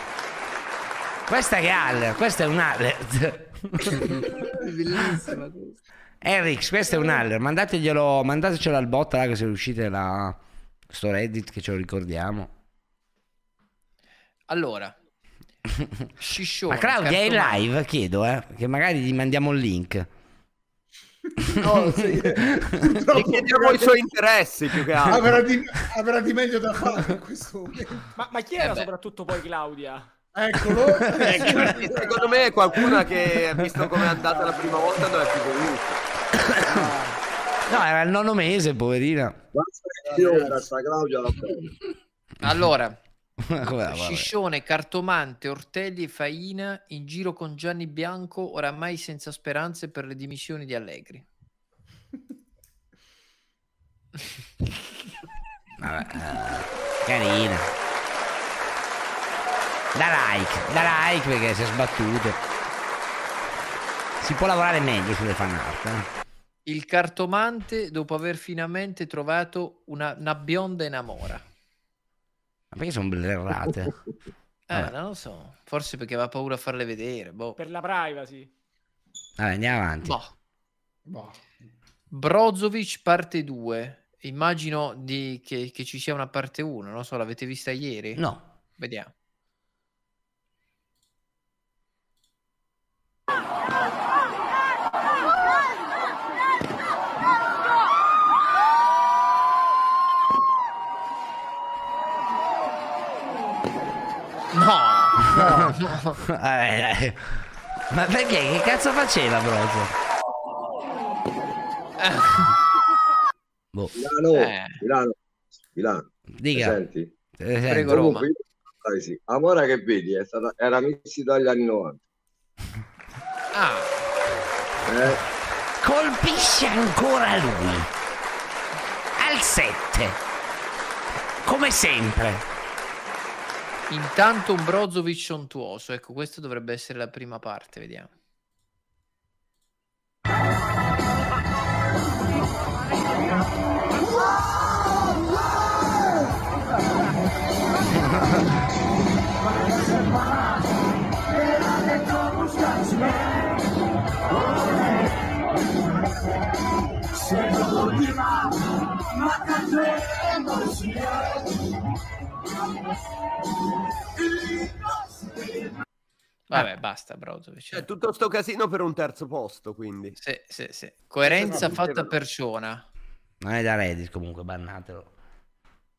Questa che è Haller, questa è un Haller. Bellissima questa. Erix, questo è un Haller, mandateglielo, mandatecelo al bot là che se riuscite la... sto Reddit che ce lo ricordiamo. Allora, Sciscione. Ma Claudia è in live, chiedo, eh, che magari gli mandiamo il link. No, sì. Gli chiediamo i suoi interessi più che altro. Avrà di, avrà di meglio da fare in questo momento. Ma, ma chi era soprattutto poi Claudia? Eccolo. Secondo me è qualcuna che, visto come è andata la prima volta, non è più venuta. No, era il nono mese, poverina. Allora. Sciscione, Cartomante, Ortelli e Faina in giro con Gianni Bianco, oramai senza speranze per le dimissioni di Allegri. Vabbè, eh, carina. Da like, da like perché si è sbattuto. Si può lavorare meglio sulle fan art. eh. Il cartomante dopo aver finalmente trovato una, una bionda innamora. Ma perché sono blerrate? Eh, Vabbè. non lo so, forse perché aveva paura a farle vedere. Boh. Per la privacy. Vabbè, andiamo avanti. Boh. Brozovic parte 2. Immagino di- che, che ci sia una parte 1, non so, l'avete vista ieri? No. Vediamo. Eh, eh. Ma perché? Che cazzo faceva Brozo? Boh. Milano, Eh. Milano, Milano. Dica. Senti? Eh. Prego, Roma. Comunque, sì. Amora che vedi, è stata, era Miss Italia anni 90. Ah, Eh, Colpisce ancora lui. Al 7. Come sempre. Intanto un Brozovic sontuoso. Ecco, questa dovrebbe essere la prima parte, vediamo. Vabbè, basta, Brozovic. È tutto sto casino per un terzo posto, quindi. Sì, sì, sì. Coerenza No, fatta persona. Non è da Reddit comunque, bannatelo.